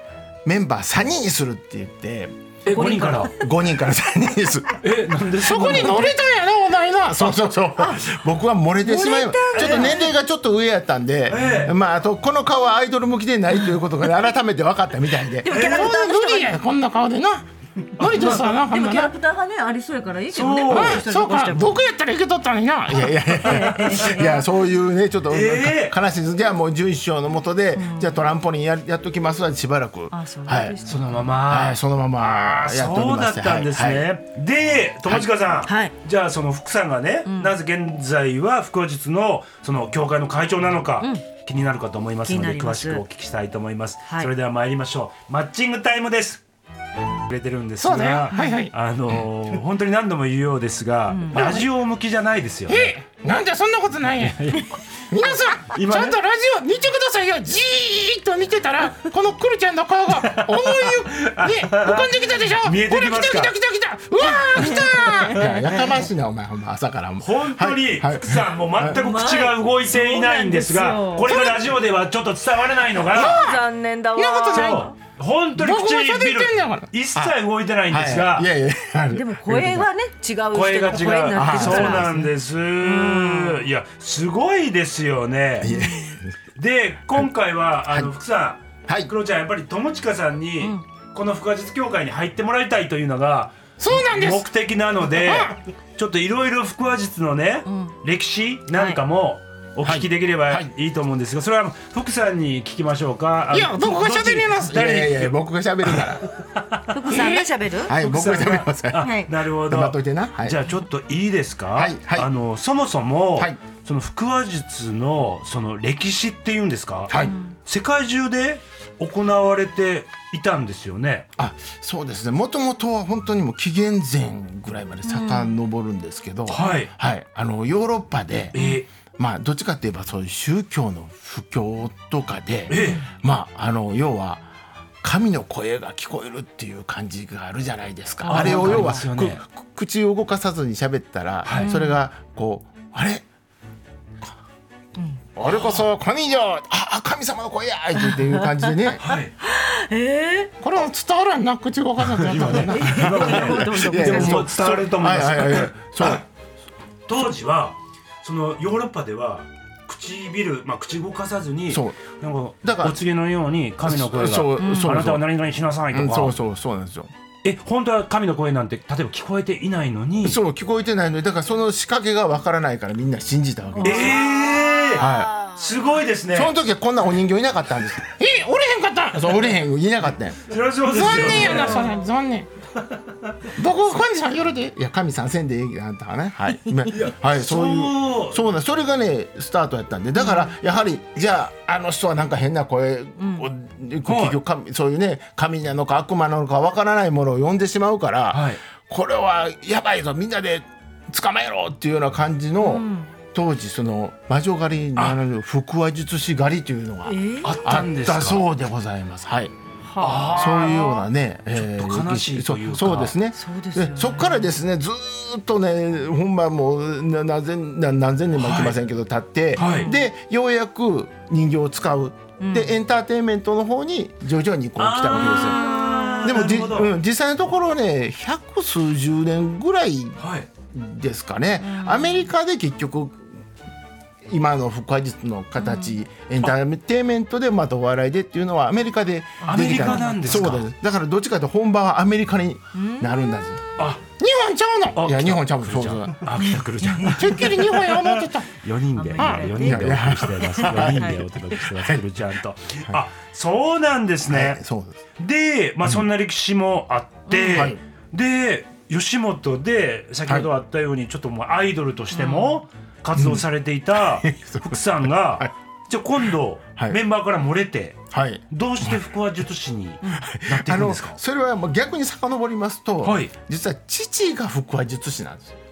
メンバー3人にするって言ってえ、五人から。 5人から3人にする。え、なんでそこに乗れたんやなお前なそうそうそう僕は漏れてしまいまちょっと年齢がちょっと上やったんで、ええまああとこの顔はアイドル向きでないというこ とが改めて分かったみたいででもキャラクターの無人理やこんな顔でな無理ですわなほでんもまキャラなクター派ねありそうやからいいけどねそうこのうん人にそう残しかても僕やったらいけとったのにないやいやいやいやそういうねちょっと、ええか悲しいですじゃあもう準師匠のもとで、じゃあトランポリンややっときますわしばらくあそうはなんいで、すそのまま。はい、そのままあやっておりそうまだっしてたんですね。はいはいで、友近さん、はいじゃあその福さんがね、なぜ現在は福日のその教会の会長なのか。気になるかと思いますの気になでり詳ましすくお聞きしたいと思います、はいそれでは参りましょうマッチングタイムですくれてるんですそが、うだよはいはいあの ー本当に何度も言うようですが、ラジオ向きじゃないですよねえなんでそんなことないんや皆さん、今ちねゃんとラジオ見てくださいよじーっと見てたらこのくるちゃんの顔が思い浮,、ね、浮かんできたでしょ見えてきますかほら来た来た来た来たうわー来たい ややかましいなお前ほんま朝からもう本当にはいはい福さんもう全く口が動いていないんですそうなんがですよこれがラジオではちょっと伝わらないのが 残念だわそんなことないそう本当に口ビル僕も喋ってんだから一切動いてないんですがはい、いやいやいやでも声はね違う人の声が違う声になってるそうかならんですいやすごいですよねいやで今回はあの福さん、はいクロちゃんやっぱり友近さんに、この福和術協会に入ってもらいたいというのがそうなんで目す的なのでうちょっといろいろ福和術のね、歴史なんかもお聞きできればはいはいいいと思うんですがそれは福さんに聞きましょうかあのいや僕が喋りますどっち誰にいやいや僕が喋るから福さんが喋る、はい、僕が食べます。あははいなるほい、黙どっといてな。はい、じゃあちょっといいですか、はいはいあのそもそも、はいその腹話術のその歴史っていうんですか、はい世界中で行われていたんですよね。あ、そうですね。もともとは本当にもう紀元前ぐらいまで遡るんですけど、はいはい、あのヨーロッパで、えまあどっちかといえばそういう宗教の布教とかで、えまああの要は神の声が聞こえるっていう感じがあるじゃないですか。あーあれを要わかりは、ますよねくく口を動かさずに喋ったら、はいそれがこうあれ。あれこそ神よああ神様の声やっていう感じでねはい、えこれは伝わらんな口動かさずやったらなー、やいやそう伝わると思いますはははいそう当時はそのヨーロッパでは唇、まあ、口動かさずにそうなんかだからお告げのように神の声がそうそうそうあなたは何々しなさいとうんか、そうそうそうなんですよ。え本当は神の声なんて例えば聞こえていないのにそう聞こえてないのにだからその仕掛けがわからないからみんな信じたわけえです。えはすごいですねい。その時はこんなお人形いなかったんです。え折れへんかったそう売れへんいなかったんや。 それはそうですよ残念ねやなそれ残念僕神さん夜でいや神さんせんでええあんたはねはい、今はい、そうそいううそうなんそれがねスタートやったんでだからやはりじゃああの人はなんか変な声を、結局神そういうね神なのか悪魔なのかわからないものを呼んでしまうから、はいこれはやばいぞみんなで捕まえろっていうような感じの、当時その魔女狩りになられる腹話術師狩りというのがえーあったんですかあったそうでございます。はいはあそういうようなね、えちょっと悲しいというかそうそうですね。そうですよねでそっからですね、ずーっとね、ほんまもうな何千な何千年もいきませんけど、経って、はいでようやく人形を使う。でエンターテインメントの方に徐々にこう来たわけですよ。でもじ、なるほどうん、実際のところね百数十年ぐらいはいですかね、アメリカで結局今の腹話術の形、エンターテインメントでまたお笑いでっていうのはアメリカであできたアメリカなんですかそうだだからどっちかというと本場はアメリカになるんだぜ、あ日本ちゃうのあいや来た日本ちゃんも来るじゃそうそうんあ来た来るじゃんてっきり日本や思ってた4人で、あ4人でお届けしてます4人でお届けしてます来るちゃんとあそうなんですね、はいそうですで、まあ、そんな歴史もあって、うんはいで吉本で先ほどあったようにちょっともうアイドルとしても活動されていた 福さんが、じゃあ今度、はいメンバーから漏れてはいどうして福は術師になっていくんあでのすかそれはもう逆に遡りますと、はい実は父が腹話術師なんです